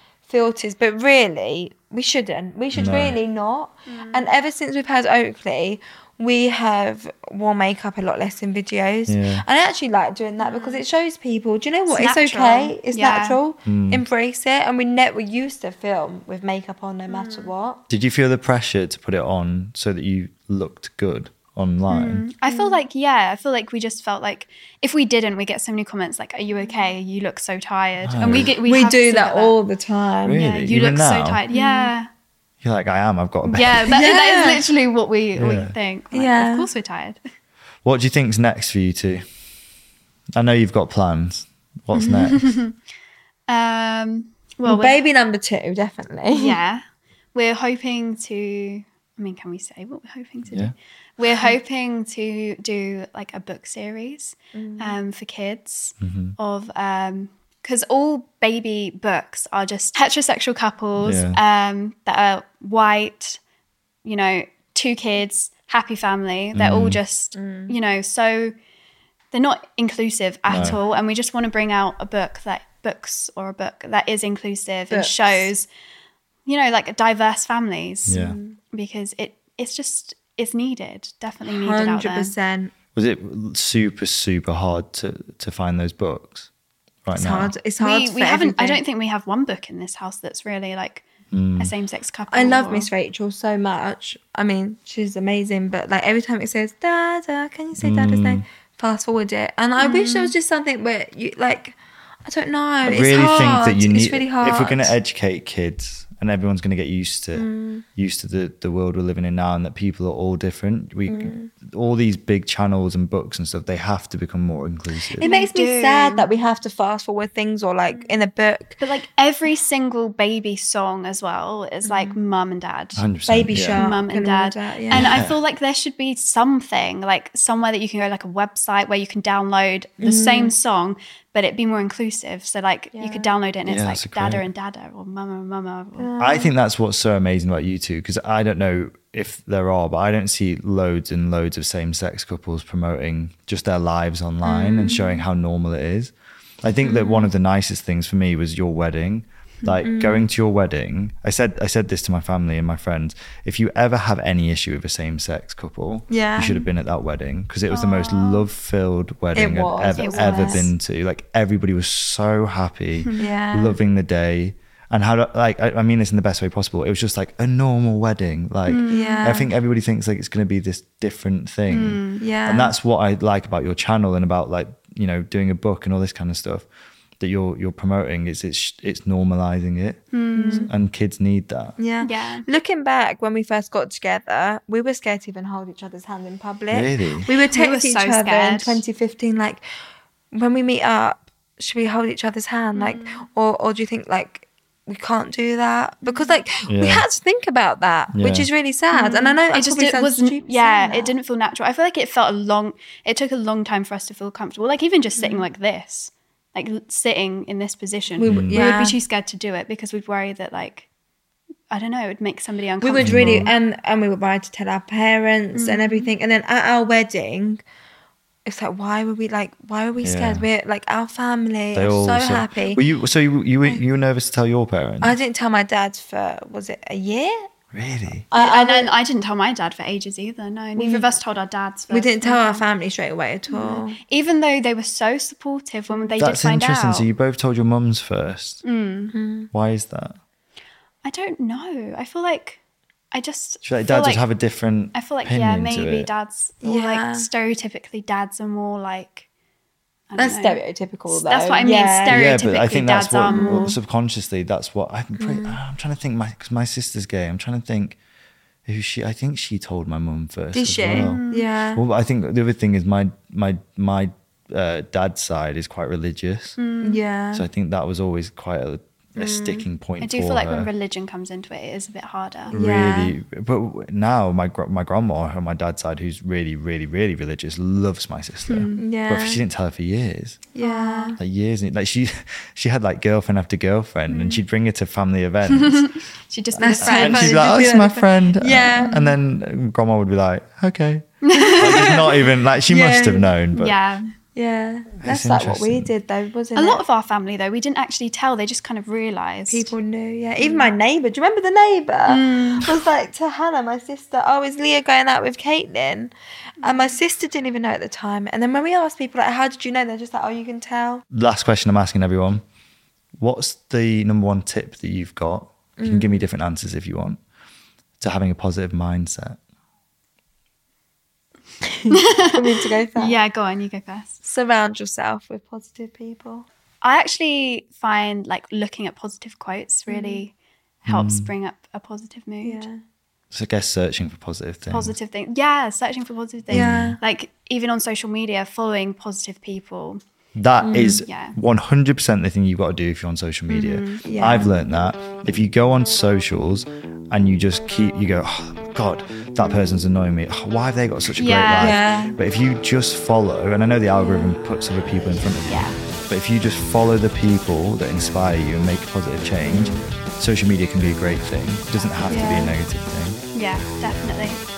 filters, but really we shouldn't. We should No. really not. Mm. And ever since we've had Oakley, we have worn makeup a lot less in videos. Yeah. And I actually like doing that because it shows people, do you know what? Mm. It's It's, okay. natural. It's Yeah. natural. Mm. Embrace it. And we net we used to film with Mm. makeup on no matter what. Did you feel the pressure to put it on so that you looked good? online. I Mm. feel like, yeah, I feel like we just felt like if we didn't, we get so many comments like, "Are you okay? You look so tired," and we get we, Mm. We have do seen that all the time. Really? Yeah, you Even look now? so tired. Yeah, You're like, I am. I've got a baby. yeah, that, that Yeah. is literally what we Yeah. we think. Like, Yeah. of course we're tired. What do you think's next for you two? I know you've got plans. What's next? Um, well, Well, we're- baby number two, definitely. yeah, we're hoping to. I mean, can we say what we're hoping to Yeah. do? We're hoping to do like a book series um, for kids of because all baby books are just heterosexual couples um, that are white, you know, two kids, happy family. They're all just you know so they're not inclusive at No. all, and we just want to bring out a book that books or a book that is inclusive and Books. shows you know like diverse families yeah. because it it's just it's needed definitely needed out Hundred there percent. Was it super super hard to to find those books right It's now? hard. It's hard. we, for we haven't i everything. don't think we have one book in this house that's really like Mm. a same-sex couple I love or- Miss Rachel so much. I mean, she's amazing, but like every time it says Dada, can you say Dada's Mm. name? Fast forward it, and I wish there was Mm. just something where you like, I don't know. I it's really hard. think that you need. It's really hard. Mm. If we're going to educate kids and everyone's going to get used to used to the the world we're living in now, and that people are all different, we Mm. all these big channels and books and stuff, they have to become more inclusive. it makes me do. sad that we have to fast forward things or like in a book. but like every single baby song as well is like Mm-hmm. mum and dad 100%, Baby yeah. Shark, mum and and dad. all that, yeah. And I feel like there should be something, like somewhere that you can go, like a website where you can download the Mm. same song, but it be more inclusive. So like you could download it and Yeah, it's that's like Dada great. and Dada or Mama and Mama. Or, I think that's what's so amazing about you two because I don't know if there are, but I don't see loads and loads of same sex couples promoting just their lives online Mm. and showing how normal it is. I think that one of the nicest things for me was your wedding. Like Mm. going to your wedding, I said I said this to my family and my friends. If you ever have any issue with a same sex couple, Yeah. you should have been at that wedding because it was the most love filled wedding was, I've it ever ever was. been to. Like everybody was so happy Yeah. loving the day and how to, like I, I mean this in the best way possible it was just like a normal wedding like Mm, Yeah. i think everybody thinks like it's going to be this different thing Mm, Yeah. and that's what i like about your channel and about like you know doing a book and all this kind of stuff that you're you're promoting it's it's it's normalizing it and kids need that Yeah. Mm. Yeah. Looking back when we first got together, we were scared to even hold each other's hand in public. Really? We would text each so other in scared. 2015, like, when we meet up, should we hold each other's hand? Like, Mm. or, or do you think, like, we can't do that? Because, like, we Yeah. had to think about that, which Yeah. is really sad. And I know Mm. it just it was stupid yeah saying it that. didn't feel natural i feel like it felt a long it took a long time for us to feel comfortable like even just Mm. sitting like this like l- sitting in this position we, Mm. would- would yeah. be too scared to do it because we'd worry that like i don't know it would make somebody we uncomfortable would really and and we were right to tell our parents Mm. and everything and then at our wedding it's like why were we like why were we scared Yeah. we're like our family they are all so sort of- happy were you so you you were, you were nervous to tell your parents i didn't tell my dad for was it a year really I, I and then I didn't tell my dad for ages either. No, neither of us told our dads. For, we didn't tell our family straight away at all even though they were so supportive when they that's did find interesting out. Mm. so you both told your mums first why is that I don't know. I feel like I just should like feel dad like, just have a different I feel like yeah, opinion to maybe it? dads or like Yeah. stereotypically dads are more like I don't that's know. stereotypical though That's what I mean, yeah. stereo- yeah, but I think Stereotypically, um, Mm. that's dads are what more- subconsciously. That's what I'm. Pretty, I'm trying to think. My because my sister's gay. I'm trying to think who she. I think she told my mum first. did as she Well. Mm. Mm. yeah Well, I think the other thing is my my my uh, dad's side is quite religious, Mm. Mm. yeah so I think that was always quite a, a sticking point. I do for feel like her. when religion comes into it, it is a bit harder. Yeah. really but w- now my gr- my grandma on my dad's side who's really really really religious loves my sister Hmm, but Yeah. she didn't tell her for years yeah like years and like she she had like girlfriend after girlfriend Mm. and she'd bring her to family events She just be the so friend. and funny. she'd be like oh Just it's be my like, friend Yeah. and then grandma would be like okay like, just not even like she Yeah. must have known but yeah, yeah that's It's like what we interesting. did though wasn't a it lot of our family though, we didn't actually tell. They just kind of realised. People knew, yeah. Mm. Even my neighbour. Do you remember the neighbour? Was like to Hannah, my sister. Oh, is Leah going out with Caitlin? And my sister didn't even know at the time. And then when we asked people, like, how did you know? They're just like, oh, you can tell. last question i'm asking everyone what's the number one tip that you've got you Mm. can give me different answers if you want to having a positive mindset for me to go first. Yeah, go on, you go first. Surround yourself with positive people. I actually find like looking at positive quotes really helps Mm. bring up a positive mood. Mm-hmm. Yeah. So I guess searching for positive things. Positive things. Yeah, searching for positive things. Yeah. Like even on social media, following positive people. That is Mm, yeah. Mm, 100% the thing you've got to do if you're on social media. yeah. I've learned that. If you go on socials and you just keep, you go, oh, God, that person's annoying me. Oh, why have they got such a Yeah. great life? Yeah. But if you just follow, and I know the algorithm puts other people in front of you, Yeah. but if you just follow the people that inspire you and make positive change, social media can be a great thing. It doesn't have to be a Yeah. negative thing. Yeah, definitely.